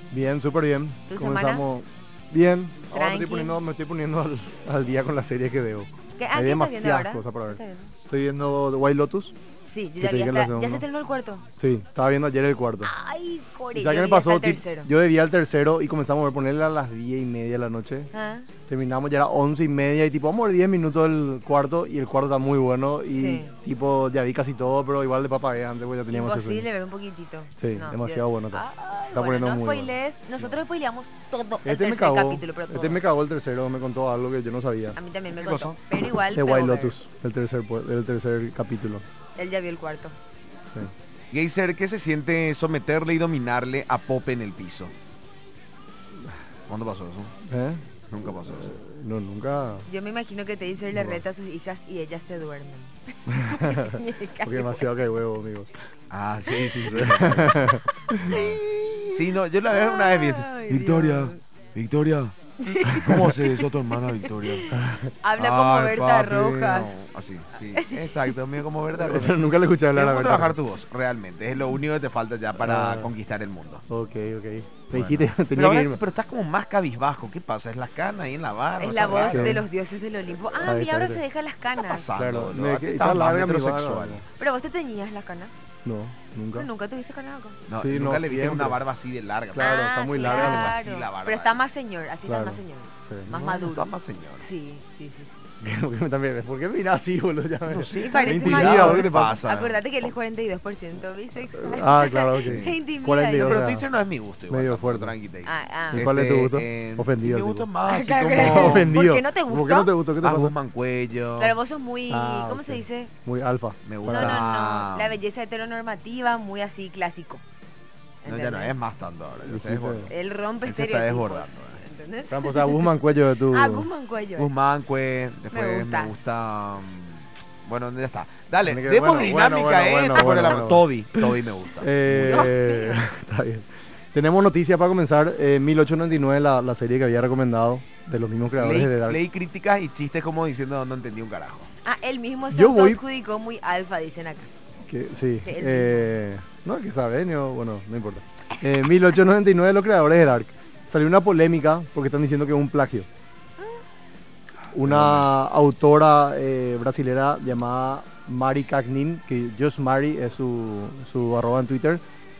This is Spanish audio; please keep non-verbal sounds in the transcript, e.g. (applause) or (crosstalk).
Bien, súper bien. ¿Tu Comenzamos bien. Ahora me Tranqui. estoy poniendo, me estoy poniendo al, al día con la serie que veo. ¿Qué, ah, ¿qué estás Hay viendo demasiadas ahora? cosas para ¿Qué ver. estás viendo? Estoy viendo The White Lotus. Sí, yo Que ya te vi dije hasta- la segunda. Ya se terminó el cuarto. Sí, estaba viendo ayer el cuarto. Ay, ¿Y joder. sabes yo qué me vi hasta pasó? el Tip- tercero. Yo debía al tercero y comenzamos a ver ponerla a las 10 y media de la noche. Ah, Terminamos ya a las 11 y media y tipo, vamos a ver 10 minutos del cuarto y el cuarto está muy bueno y Sí. tipo, ya vi casi todo, pero igual de papagué antes porque ya teníamos ese sueño. Imposible ver un poquitito. Sí, demasiado bueno está. Ay, Está bueno, poniendo no muy bueno. spoilees. Nosotros spoileamos todo el Este me tercer cagó, capítulo, pero este todo. me cagó el tercero, me contó algo que yo no sabía. A mí también me ¿Qué contó. cosa? Pero igual, De pego White ver. Lotus, del tercer, pu- del tercer capítulo. Él ya vio el cuarto. Sí. Geyser, ¿qué se siente someterle y dominarle a Pope en el piso? ¿Cuándo pasó eso? ¿Eh? Nunca pasó eso. No, nunca. Yo me imagino que te dice le No. reta a sus hijas y ellas se duermen. Porque demasiado que huevo, (laughs) amigo. Ah, sí, sí, sí. sí, no, yo la veo una vez. Ay, bien. Dios. Victoria, Victoria. ¿Cómo se eso tu hermana Victoria? Habla como Ay, Berta papi, Rojas. no. Así, sí. Exacto, mío como Berta Rojas. Pero nunca le escuché Tienes hablar a que Berta. trabajar tu voz, realmente. Es lo único que te falta ya para Ah. conquistar el mundo. Ok, ok. Me Bueno. dijiste, tenía Pero, que ahora- irme. pero estás como más cabizbajo. ¿Qué pasa? Es las canas ahí en la barra. Es la está voz raro. de los dioses del Olimpo. Ah, Ahí mira, está, ahora ahí se está. deja las ¿Qué está canas. pasando, Claro, boludo? me- Antes está estabas más larga mi barba, heterosexual. boludo. Pero vos te teñías las canas. No, nunca. Pero nunca tuviste canas acá. No, Sí, nunca no, le viste siempre. una barba así de larga. Claro, Ah, está muy larga, como así la barba. Pero está más señor, así Claro, está más señor. sí. Más (laughs) No, maduro. Está más señor. Sí, sí, sí. sí. ¿Por qué me también- ¿Por qué me miras así, boludo? Ya me, (laughs) No sé, me parece intimida, mayor. boludo, ¿qué te pasa? Acordate que él es 42% bisexual. Ah, (laughs) claro, ok. Te intimida. 42. No, yo. pero O sea, Taser no es mi gusto. Igual, medio tampoco, fuerte. Tranqui, Taser. Ah, ah. ¿Y cuál es tu gusto? eh, Ofendido, Mi tipo. gusto es más así Claro. (laughs) como... Ofendido. ¿Por qué no te ¿Por qué no gustó? te gustó? ¿Qué te Ah, pasó? Guzmán Cuello. Claro, vos sos muy, Ah, ¿cómo ok. se dice? Muy alfa. Me No, gusta. no, Ah. no. La belleza heteronormativa, muy así clásico. No, ya no ¿Entendés? es más tanto ahora. Ya se Dijiste- desbordó. Él rompe Él se está estereotipos. desbordando, eh. ¿Entendés? Campo, o sea, Guzmán Cuello de tu... Ah, Guzmán Cuello. eh. Guzmán, Cue, después gusta. me gusta. mm, bueno, ya está. Dale, Tiene que- demos bueno, dinámica bueno, bueno, eh, bueno, por bueno, el amor- bueno. Toby, Toby me gusta. Eh, (laughs) está bien. Tenemos noticias para comenzar. Eh, 1899, la, la serie que había recomendado de los mismos creadores leí, de Dark. leí críticas y chistes como diciendo no entendí un carajo. Ah, él mismo se Yo voy- adjudicó muy alfa, dicen acá. que- sí. que él eh, no, que saben, yo- bueno, no importa. Eh, 1899, los creadores de Dark. Salió una polémica porque están diciendo que es un plagio. Una autora eh, brasilera llamada Mari Cagnin, que Just Mari es su, su arroba en Twitter,